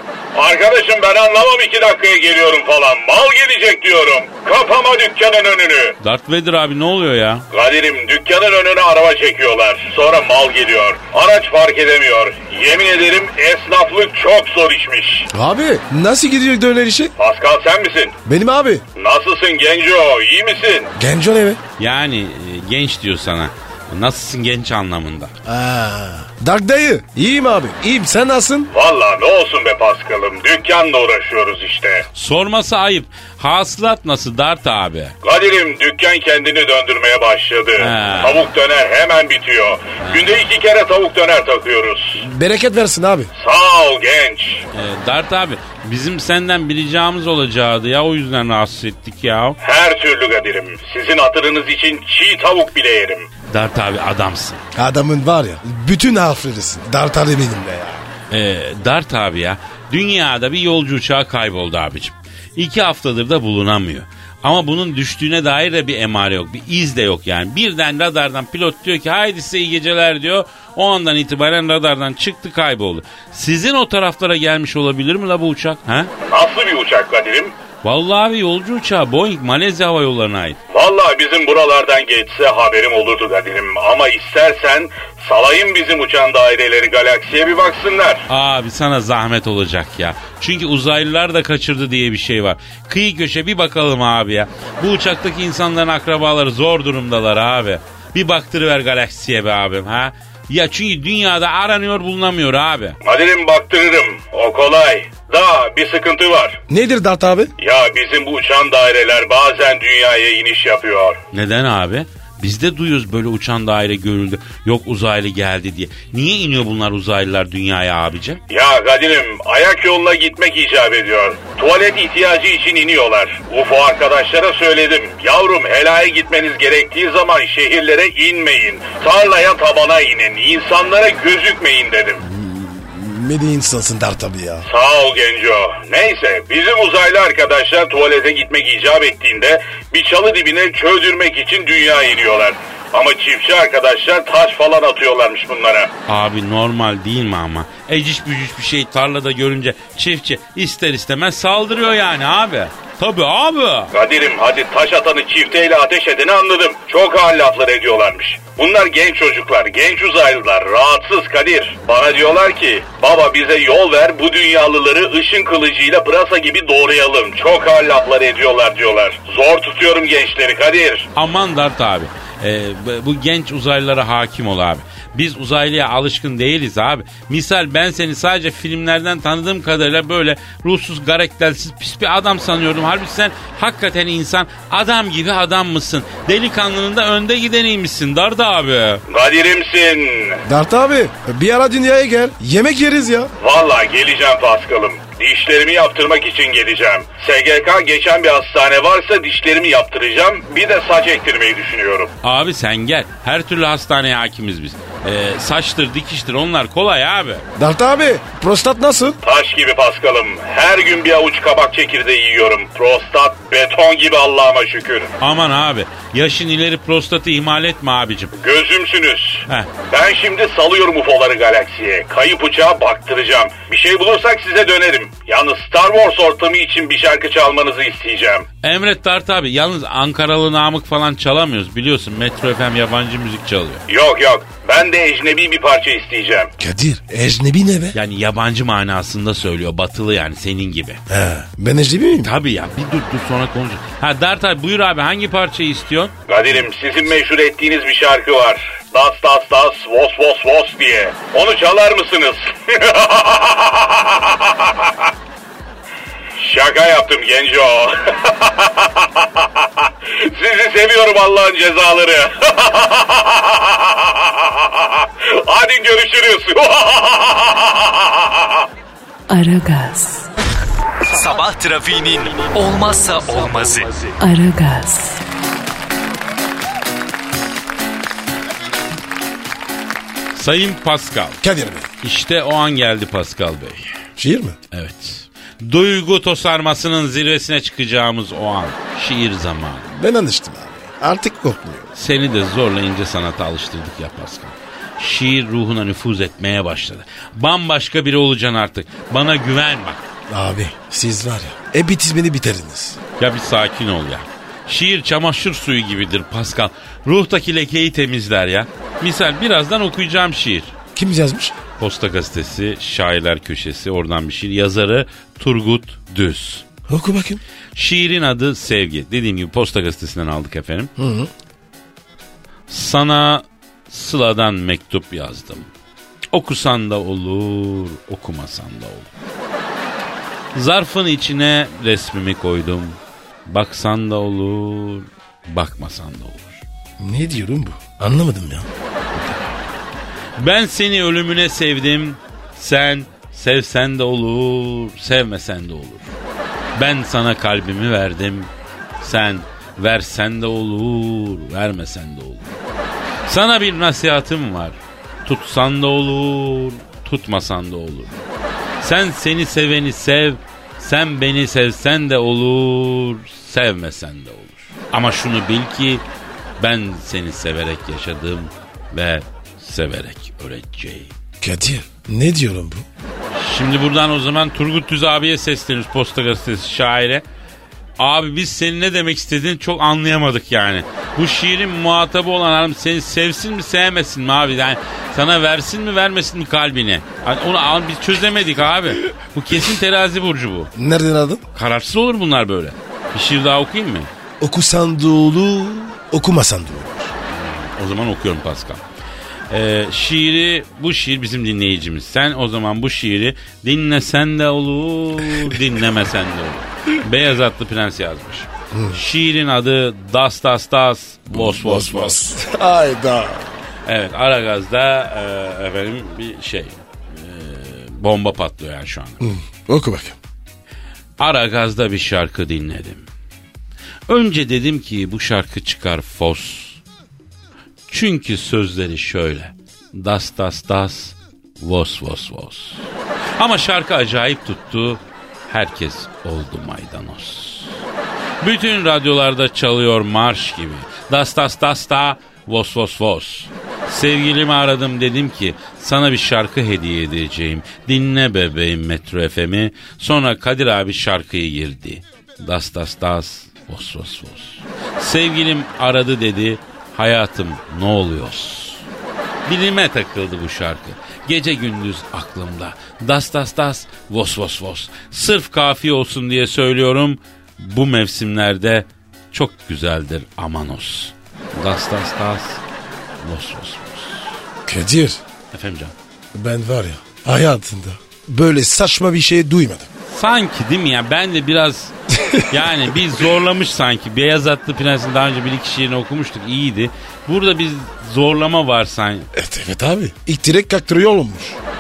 Arkadaşım ben anlamam iki dakikaya geliyorum falan. Mal gelecek diyorum. Kapama dükkanın önünü. Darth Vader abi ne oluyor ya? Kadir'im dükkanın önüne araba çekiyorlar. Sonra mal geliyor. Araç fark edemiyor. Yemin ederim esnaflık çok zor işmiş. Abi nasıl gidiyor döner işi? Pascal sen misin? Benim abi. Nasılsın Genco? İyi misin? Genco ne be? Yani e, genç diyor sana. Nasılsın genç anlamında. Dark dayı. İyiyim abi. İyiyim sen nasılsın? Valla ne olsun be Pascal'ım. Dükkanla uğraşıyoruz işte. Sorması ayıp. Hasılat nasıl Dart abi? Kadir'im dükkan kendini döndürmeye başladı. He. Tavuk döner hemen bitiyor. Günde iki kere tavuk döner takıyoruz. Bereket versin abi. Sağ ol genç. Ee, Dart abi bizim senden bir ricamız olacaktı ya o yüzden rahatsız ettik ya. Her türlü Kadir'im. Sizin hatırınız için çiğ tavuk bile yerim. Dart abi adamsın. Adamın var ya bütün harflerisin. Dark abi benim be ya. Ee, Dart abi ya dünyada bir yolcu uçağı kayboldu abicim. İki haftadır da bulunamıyor. Ama bunun düştüğüne dair de bir emare yok. Bir iz de yok yani. Birden radardan pilot diyor ki haydi size iyi geceler diyor. O andan itibaren radardan çıktı kayboldu. Sizin o taraflara gelmiş olabilir mi la bu uçak? Ha? Nasıl bir uçak Kadir'im? Vallahi abi yolcu uçağı Boeing Malezya Hava Yolları'na ait. Valla bizim buralardan geçse haberim olurdu Kadir'im. Ama istersen salayım bizim uçan daireleri galaksiye bir baksınlar. Abi sana zahmet olacak ya. Çünkü uzaylılar da kaçırdı diye bir şey var. Kıyı köşe bir bakalım abi ya. Bu uçaktaki insanların akrabaları zor durumdalar abi. Bir baktırıver galaksiye be abim ha. Ya çünkü dünyada aranıyor bulunamıyor abi. Kadir'im baktırırım. O kolay. Da bir sıkıntı var. Nedir Dart abi? Ya bizim bu uçan daireler bazen dünyaya iniş yapıyor. Neden abi? Biz de duyuyoruz böyle uçan daire görüldü. Yok uzaylı geldi diye. Niye iniyor bunlar uzaylılar dünyaya abicim? Ya Kadir'im ayak yoluna gitmek icap ediyor. Tuvalet ihtiyacı için iniyorlar. UFO arkadaşlara söyledim. Yavrum helaya gitmeniz gerektiği zaman şehirlere inmeyin. Tarlaya tabana inin. İnsanlara gözükmeyin dedim. Medi insansın Dart abi ya. Sağ ol Genco. Neyse bizim uzaylı arkadaşlar tuvalete gitmek icap ettiğinde bir çalı dibine çöldürmek için dünya iniyorlar. Ama çiftçi arkadaşlar taş falan atıyorlarmış bunlara. Abi normal değil mi ama? Eciş bücüş bir şey tarlada görünce çiftçi ister istemez saldırıyor yani abi. Tabii abi. Kadir'im hadi taş atanı çifteyle ateş edeni anladım. Çok ağır laflar ediyorlarmış. Bunlar genç çocuklar, genç uzaylılar, rahatsız Kadir. Bana diyorlar ki baba bize yol ver bu dünyalıları ışın kılıcıyla pırasa gibi doğrayalım. Çok ağır laflar ediyorlar diyorlar. Zor tutuyorum gençleri Kadir. Aman Dart abi. Ee, bu- bu genç uzaylılara hakim ol abi. Biz uzaylıya alışkın değiliz abi. Misal ben seni sadece filmlerden tanıdığım kadarıyla böyle ruhsuz, garektelsiz, pis bir adam sanıyordum. Halbuki sen hakikaten insan, adam gibi adam mısın? Delikanlının da önde gideniymişsin Dart abi. Kadir'imsin. Dart abi bir ara dünyaya gel. Yemek yeriz ya. Valla geleceğim Paskal'ım. Dişlerimi yaptırmak için geleceğim. SGK geçen bir hastane varsa dişlerimi yaptıracağım. Bir de saç ektirmeyi düşünüyorum. Abi sen gel. Her türlü hastaneye hakimiz biz. Ee, saçtır, dikiştir onlar kolay abi. Dart abi prostat nasıl? Taş gibi Paskal'ım. Her gün bir avuç kabak çekirdeği yiyorum. Prostat beton gibi Allah'ıma şükür. Aman abi yaşın ileri prostatı ihmal etme abicim. Gözümsünüz. Heh. Ben şimdi salıyorum UFO'ları galaksiye. Kayıp uçağa baktıracağım. Bir şey bulursak size dönerim. Yalnız Star Wars ortamı için bir şarkı çalmanızı isteyeceğim. Emret Dart abi yalnız Ankaralı Namık falan çalamıyoruz biliyorsun. Metro FM yabancı müzik çalıyor. Yok yok. Ben de ecnebi bir parça isteyeceğim. Kadir ecnebi ne be? Yani yabancı manasında söylüyor batılı yani senin gibi. He, ben ecnebi miyim? Tabii ya bir dur dur sonra konuşuruz. Ha Dart abi buyur abi hangi parçayı istiyorsun? Kadir'im sizin meşhur ettiğiniz bir şarkı var. Das das das vos vos vos diye. Onu çalar mısınız? Şaka yaptım Genco. Sizi seviyorum Allah'ın cezaları. Hadi görüşürüz. Aragaz, Sabah trafiğinin olmazsa olmazı. Aragaz, Sayın Pascal. Kadir Bey. İşte o an geldi Pascal Bey. Şiir mi? Evet. Duygu tosarmasının zirvesine çıkacağımız o an. Şiir zamanı. Ben alıştım abi. Artık korkmuyorum. Seni de zorla ince sanata alıştırdık ya Pascal. Şiir ruhuna nüfuz etmeye başladı. Bambaşka biri olacaksın artık. Bana güven bak. Abi siz var ya. E bitiz beni bitiriniz. Ya bir sakin ol ya. Şiir çamaşır suyu gibidir Pascal. Ruhtaki lekeyi temizler ya. Misal birazdan okuyacağım şiir. Kim yazmış? Posta gazetesi, şairler köşesi oradan bir şiir. Yazarı Turgut Düz. Oku bakayım. Şiirin adı Sevgi. Dediğim gibi Posta Gazetesi'nden aldık efendim. Sana Sıla'dan mektup yazdım. Okusan da olur, okumasan da olur. Zarfın içine resmimi koydum. Baksan da olur, bakmasan da olur. Ne diyorum bu? Anlamadım ya. Ben seni ölümüne sevdim. Sen sevsen de olur, sevmesen de olur. Ben sana kalbimi verdim. Sen versen de olur, vermesen de olur. Sana bir nasihatim var. Tutsan da olur, tutmasan da olur. Sen seni seveni sev, sen beni sevsen de olur, sevmesen de olur. Ama şunu bil ki ben seni severek yaşadım ve severek öleceğim. Kadir ne diyorum bu? Şimdi buradan o zaman Turgut Düz abiye sesleniyoruz Posta Gazetesi şaire. Abi biz senin ne demek istediğini çok anlayamadık yani. Bu şiirin muhatabı olan adam seni sevsin mi sevmesin mi abi? Yani sana versin mi vermesin mi kalbini? Hani onu al- biz çözemedik abi. Bu kesin terazi burcu bu. Nereden aldın? Kararsız olur bunlar böyle. Bir şiir daha okuyayım mı? Okusan da olur, okumasan da olur. O zaman okuyorum Pascal. Ee, şiiri bu şiir bizim dinleyicimiz. Sen o zaman bu şiiri dinlesen de olur, dinlemesen de olur. Beyaz atlı prens yazmış. Şiirin adı Das Das Das Vos Hmm. Vos Vos. Hayda. Evet Aragaz'da e, efendim bir şey e, bomba patlıyor yani şu anda. Oku bakayım. Aragaz'da bir şarkı dinledim. Önce dedim ki bu şarkı çıkar fos. Çünkü sözleri şöyle. Das das das vos vos vos. Ama şarkı acayip tuttu. Herkes oldu maydanoz. Bütün radyolarda çalıyor marş gibi. Das das das da vos vos vos. Sevgilimi aradım dedim ki sana bir şarkı hediye edeceğim. Dinle bebeğim Metro FM'i. Sonra Kadir abi şarkıyı girdi. Das das das vos vos vos. Sevgilim aradı dedi. Hayatım ne oluyoruz? Dilime takıldı bu şarkı. Gece gündüz aklımda. Das das das, vos vos vos. Sırf kafi olsun diye söylüyorum. Bu mevsimlerde çok güzeldir amanos. Das das das, vos vos vos. Kadir Efendim canım. ben var ya hayatında böyle saçma bir şey duymadım. Sanki değil mi ya ben de biraz yani bir zorlamış sanki. Beyaz Atlı Prens'in daha önce bir iki şiirini okumuştuk iyiydi. Burada bir zorlama var sanki. Evet evet abi. İlk direkt kaktırıyor olmuş.